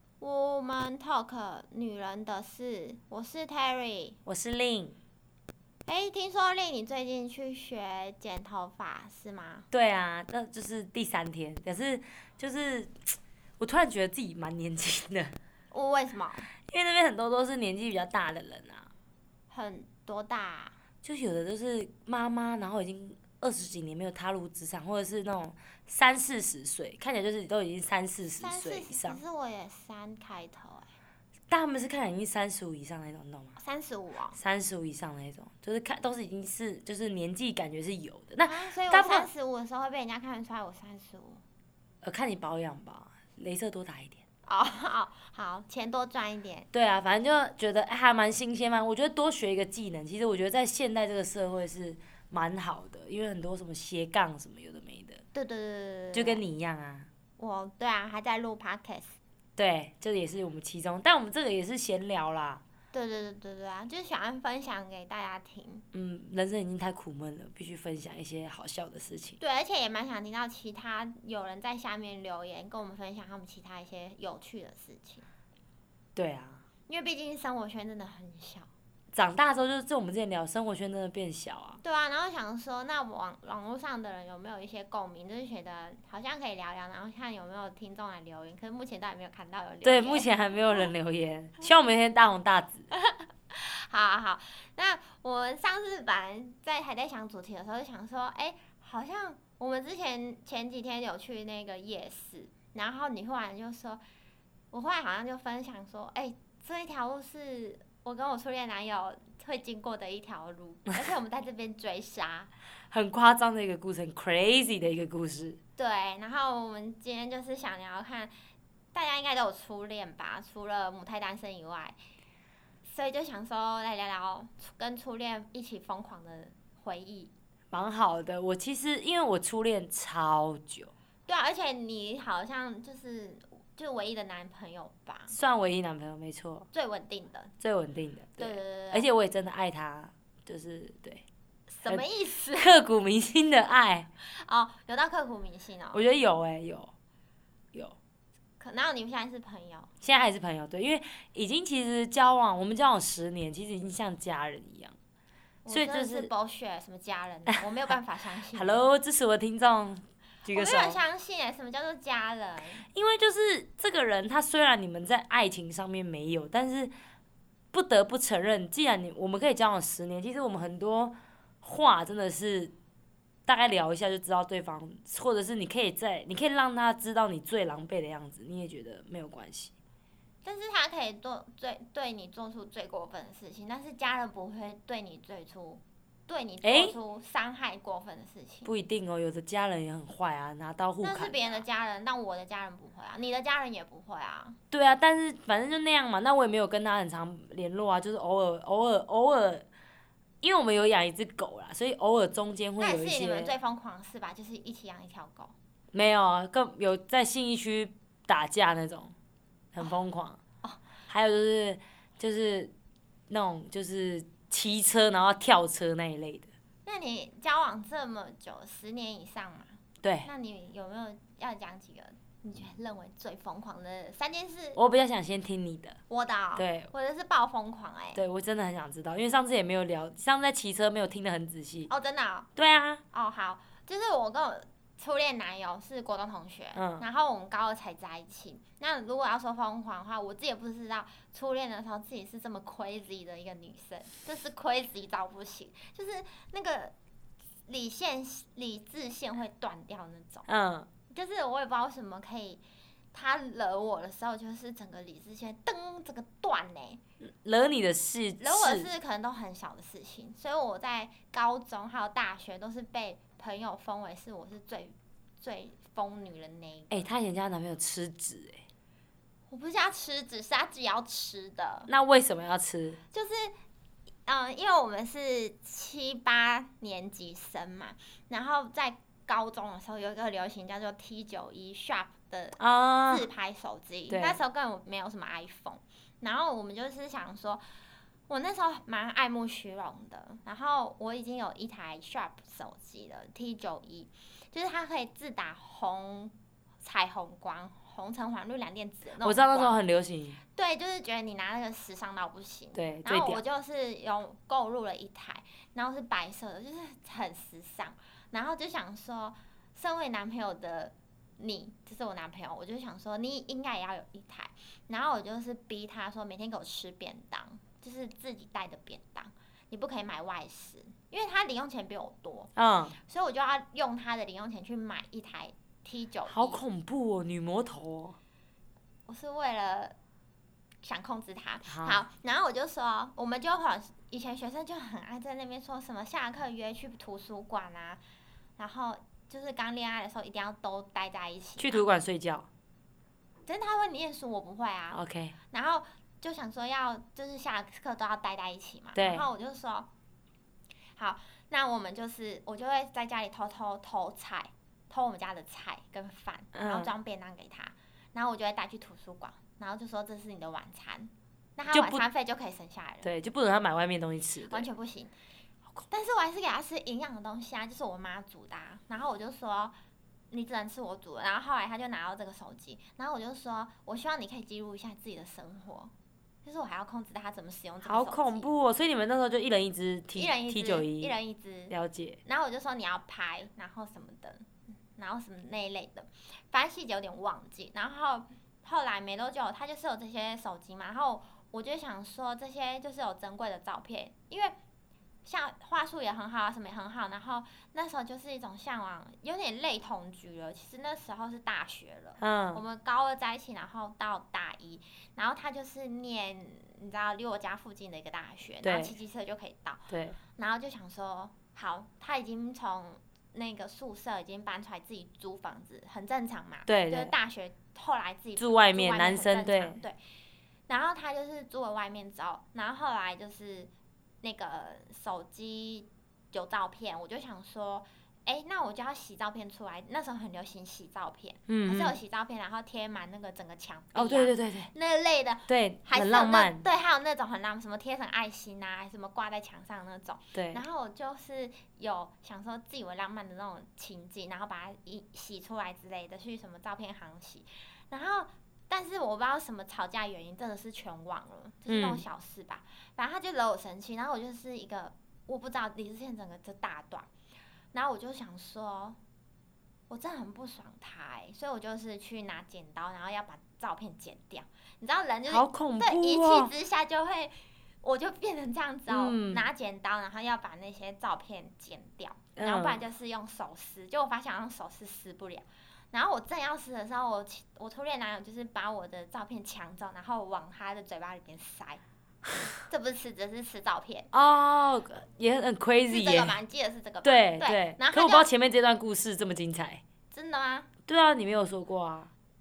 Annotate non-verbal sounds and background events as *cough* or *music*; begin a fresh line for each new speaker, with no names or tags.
Woman Talk 女人的事，我是 Terry。
我是令，
哎，听说丽你最近去学剪头发是吗？
对啊，那就是第三天，可是就是我突然觉得自己蛮年轻的，
我为什么
因哦为那边很多都是年纪比较大的人啊，
很多大啊、
就有的就是妈妈，然后已经二十几年没有踏入职场，或者是那种三四十岁，看起来就是都已经三四十
三四
岁以
十，可
上，
是我也三开头哎、
但他们是看起来已经三十五以上那种，你懂吗？
三十五哦。
三十五以上那种，就是看都是已经是就是年纪感觉是有的，那
啊，所以我
大部
三
分
十五的时候会被人家看得出来我三十五。
呃看你保养吧，镭射多打一点。
哦，好，好，钱多赚一点。
对啊，反正就觉得哎还蛮新鲜嘛。我觉得多学一个技能，其实我觉得在现代这个社会是蛮好的，因为很多什么斜杠什么有的没的，
对对对对对对，
就跟你一样啊。
我对啊，还在录 podcast。
对，这也是我们其中，但我们这个也是闲聊啦。
对对对对对啊，就是喜欢分享给大家听。
嗯，人生已经太苦闷了，必须分享一些好笑的事情。
对，而且也蛮想听到其他有人在下面留言，跟我们分享他们其他一些有趣的事情，
对啊，
因为毕竟生活圈真的很小。
长大之后就是这我们之前聊，生活圈真的变小啊。
对啊，然后想说，那网网络上的人有没有一些共鸣？就是觉得好像可以聊聊，然后看有没有听众来留言。可是目前倒也没有看到有留言。
对，目前还没有人留言，希望我们天天大红大紫。
*laughs* 好好好，那我们上次本来在还在想主题的时候，就想说，哎、好像我们之前前几天有去那个夜市，然后你忽然就说，我忽然好像就分享说，哎、这一条路是我跟我初恋男友会经过的一条路，而且我们在这边追杀。
很夸张的一个故事，很 crazy 的一个故事。
对，然后我们今天就是想聊看，大家应该都有初恋吧，除了母胎单身以外，所以就想说来聊聊初跟初恋一起疯狂的回忆。
蛮好的。我其实因为我初恋超久，
对啊，而且你好像就是就唯一的男朋友吧，
算唯一男朋友没错，
最稳定的。
最稳定的。
对对啊对
而
对对，
且我也真的爱他，就是对 *laughs*
什
呃
么意思？ *laughs*
刻骨铭心的爱。啊
哦，有到刻骨铭心哦。
我觉得有哎、有有，
可然后你们现在是朋友，
现在还是朋友对，因为已经其实交往，我们交往十年，其实已经像家人一样。
我
所以
真的
就是
是 bullshit 什么家人哦的，我没有办法相信。
*laughs* Hello，支持我的听众
我
举
没
个手。
有相信欸什么叫做家人？
因为就是这个人，他虽然你们在爱情上面没有，但是不得不承认，既然你我们可以交往十年，其实我们很多话真的是大概聊一下就知道对方，或者是你可以在你可以让他知道你最狼狈的样子，你也觉得没有关系。
但是他可以做最对你做出最过分的事情，但是家人不会对你最初对你做
诶
出伤害过分的事情。
不一定哦，有的家人也很坏啊，拿刀互
那
砍
是。别人的家人，但我的家人不会啊，你的家人也不会啊。
对啊，但是反正就那样嘛。那我也没有跟他很常联络啊，就是偶尔偶尔偶尔，因为我们有养一只狗啦，所以偶尔中间会
那
有一
也是
些。
你们最疯狂的事吧？就是一起养一条狗，
没有，啊，更有在信义区打架那种，很疯狂。还有就是就是那种就是骑车然后跳车那一类的。
那你交往这么久，十年以上嘛，
对，
那你有没有要讲几个你觉得认为最疯狂的三件事？
我比较想先听你的。
我的哦、
哦对，
我的是爆疯狂哎、
对我真的很想知道，因为上次也没有聊，上次在骑车没有听得很仔细。
哦，真的哦、
对啊，
哦，好，就是我跟我初恋男友是国中同学，
嗯
然后我们高二才在一起。那如果要说疯狂的话，我自己也不知道初恋的时候自己是这么 crazy 的一个女生，就是 crazy 到不行，就是那个理线理智线会断掉那种。
嗯，
就是我也不知道为什么可以，他惹我的时候，就是整个理智线噔整个断呢、
惹你的事
如果
是
是可能都很小的事情，所以我在高中还有大学都是被朋友封为是我是最最疯女人那一个。
哎、她以前家男朋友吃纸、哎，
我不是要吃纸，是他自己要吃的，
哎那为什么要吃？
就是。嗯，因为我们是七八年级生嘛，然后在高中的时候有一个流行叫做 T 九一 Sharp 的
啊，
自拍手机，
对
那时候根本没有什么 iPhone，然后我们就是想说，我那时候蛮爱慕虚荣的，然后我已经有一台 Sharp 手机了，T 九一，就是它可以自打红彩虹光、红橙黄绿蓝靛紫的那种。
我知道那时候。很流行，
对，就是觉得你拿那个时尚到不行。
对，
然
最
后
屌
我。就是有购入了一台，然后是白色的，就是很时尚。然后就想说，身为男朋友的你，这是我男朋友，我就想说你应该也要有一台。然后我就是逼他说，每天给我吃便当，就是自己带的便当，你不可以买外食，因为他零用钱比我多，
嗯，
所以我就要用他的零用钱去买一台 T 九。
好恐怖哦，女魔头哦。
我是为了想控制他。
好
好，然后我就说，我们就很以前学生就很爱在那边说什么下课约去图书馆啊，然后就是刚恋爱的时候一定要都待在一起。
去图书馆睡觉。
真的他会念书，我不会啊。
OK，
然后就想说要就是下课都要待在一起嘛。
对
然后我就说，好，那我们就是我就会在家里偷偷偷菜，偷我们家的菜跟饭，然后
嗯
装便当给他，然后我就会带去图书馆，然后就说这是你的晚餐，那他
就
晚
不
餐费就可以省下来了，
对，就不能让她买外面东西吃。
完
对
全不行。但是我还是给他吃营养的东西啊，就是我妈煮的、啊。然后我就说，你只能吃我煮的。然后后来他就拿到这个手机，然后我就说，我希望你可以记录一下自己的生活，就是我还要控制他怎么使用这个
好
手机
恐，怖哦！所以你们那时候就一人一只 T
一人一
T
只，
九
一
一，
人一只。
了解。
然后我就说你要拍，然后什么的，然后什么那一类的，反正细节有点忘记。然后后来没多久，他就是有这些手机嘛，然后我就想说这些就是有珍贵的照片，因为像话术也很好啊，什么也很好。然后那时候就是一种向往，有点类同居了。其实那时候是大学了。我
嗯，
们高二在一起，然后到大一，然后他就是念，你知道离我家附近的一个大学，然后
对
骑机车就可以到。
对，
然后就想说，好，他已经从那个宿舍已经搬出来自己租房子，很正常嘛。
对
就是
对
大学后来自己
住外
住
面，男
很
生
正
对
常对。然后他就是住了外面之后，然后后来就是那个手机有照片，我就想说，哎，那我就要洗照片出来。那时候很流行洗照片，还
嗯，
是有
嗯
洗照片，然后贴满那个整个墙壁、啊
哦，对，对对对
那类的
对，
还是
很
有那
浪漫，
对，还有那种很浪漫，什么贴成爱心啊，什么挂在墙上那种。
对，
然后我就是有想说自以为浪漫的那种情景，然后把它一洗出来之类的，去什么照片行洗。然后，但是我不知道什么吵架原因，真的是全忘了，就是那种
嗯
小事吧。反正他就惹我生气，然后我就是一个我不知道理智线整个就大断，然后我就想说。我真的很不爽他、欸，所以我就是去拿剪刀，然后要把照片剪掉。你知道人就是
好恐
对，一
怖
气
哦。
之下就会，我就变成这样子哦，
嗯
拿剪刀，然后要把那些照片剪掉，然后不然
嗯，
就是用手撕，就我发现我用手撕撕不了。然后我正要撕的时候，我其我初恋男友就是把我的照片抢走，然后往他的嘴巴里面
*laughs*
塞，这不是吃，这是吃照片，
哦，也很
是
crazy
这个
耶。
吧？你记得是这个吧？
对
对
对
然，后
可
他
我不知道
就
前面这段故事这么精彩。
真的吗？
对啊，你没有说过啊，